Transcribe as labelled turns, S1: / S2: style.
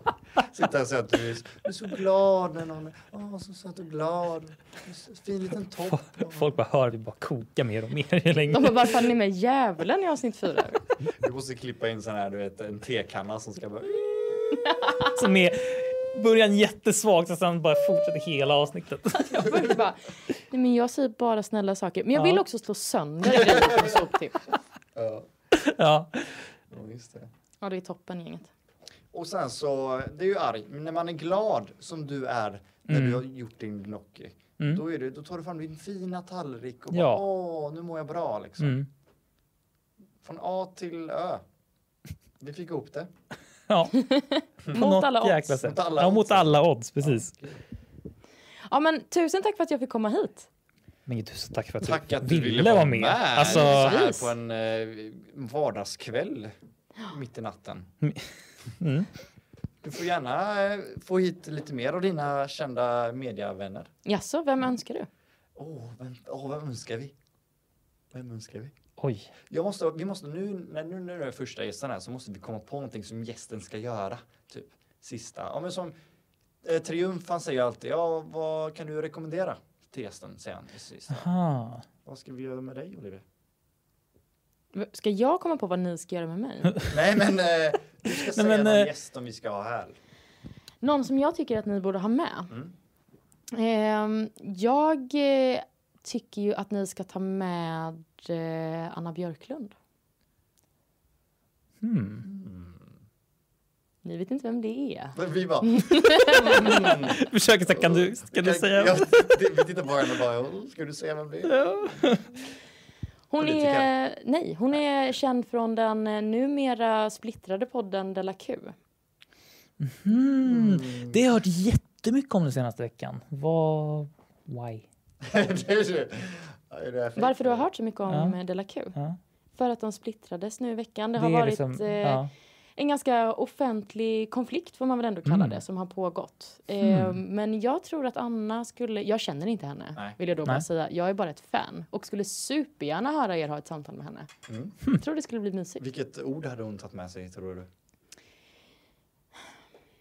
S1: Sitta och säga att du är, du är så glad när någon är åh, så söt och glad. Du är så Fin liten topp.
S2: Folk bara hör att vi bara koka mer och mer.
S3: De
S2: länge.
S3: bara, varför hade ni med djävulen i avsnitt fyra?
S1: Du måste klippa in sån här, du vet, en tekanna som ska bara...
S2: Som är början jättesvagt och sen bara fortsätter hela avsnittet.
S3: Jag började bara, nej men jag säger bara snälla saker. Men jag
S2: Ja.
S3: vill också slå sönder grejer på soptipp.
S1: Ja,
S2: Ja.
S1: ja, just det.
S3: Ja, det är toppen gänget.
S1: Och sen så, det är ju arg, men när man är glad som du är när
S2: Mm.
S1: du har gjort din gnocchi,
S2: Mm.
S1: då, är det, då tar du fram din fina tallrik och bara
S2: Ja.
S1: åh, nu mår jag bra liksom.
S2: Mm.
S1: Från A till Ö. Vi fick ihop det.
S2: ja.
S3: Mot
S2: Något
S3: alla odds.
S2: jäkla sätt.
S1: Mot alla
S2: ja, mot
S1: odds.
S2: alla odds. Precis.
S3: Ja, men tusen tack för att jag fick komma hit.
S2: Men gud, tusen tack för att
S1: Tack
S2: du
S1: att du
S2: ville,
S1: ville
S2: vara
S1: vara
S2: med.
S1: med.
S2: Alltså,
S1: Så
S3: Precis.
S1: här på en eh, vardagskväll mitt i natten.
S2: Mm.
S1: Du får gärna eh, få hit lite mer av dina kända mediavänner.
S3: Jaså, vem
S2: Mm.
S3: önskar du?
S1: Åh, vem, åh, vem önskar vi? Vem önskar vi?
S2: oj.
S1: Jag måste, vi måste nu, när nu när du är första gästen här så måste vi komma på någonting som gästen ska göra. Typ sista. Ja, men som eh, Triumf han säger alltid, ja vad kan du rekommendera till gästen? Säger han till sist.
S2: Aha.
S1: Vad ska vi göra med dig Oliver?
S3: Ska jag komma på vad ni ska göra med mig?
S1: Nej men eh, du ska säga
S2: men,
S1: någon
S2: eh,
S1: gäst som vi ska ha här.
S3: Någon som jag tycker att ni borde ha med.
S1: Mm.
S3: Ehm, jag eh, tycker ju att ni ska ta med eh, Anna Björklund.
S2: Hmm.
S3: Ni vet inte vem det är.
S1: Men vi bara... Mm.
S2: Försöker så här, kan du, kan du säga?
S1: Ja, det- vi tittar på henne och bara, "Åh, ska du säga vem det är?
S3: Hon är,
S1: Politiker.
S3: nej, hon är känd från den eh, numera splittrade podden Della Q.
S2: Hmm.
S1: Mm.
S2: Det har jag hört jättemycket om den senaste veckan. Vad... Why?
S1: Det är ju- ja, det är därför-
S3: Varför du har hört så mycket om
S2: Ja.
S3: eh, Della Q?
S2: Ja.
S3: För att de splittrades nu i veckan. Det har
S2: är
S3: varit
S2: liksom-
S3: eh,
S2: ja.
S3: en ganska offentlig konflikt får man väl ändå kalla
S2: Mm.
S3: det som har pågått. Eh, Men jag tror att Anna skulle, jag känner inte henne
S1: Nej.
S3: vill jag då bara
S2: Nej.
S3: säga. Jag är bara ett fan och skulle supergärna höra er ha ett samtal med henne.
S1: Mm.
S3: Jag tror det skulle bli mysigt.
S1: Vilket ord hade hon tagit med sig tror du?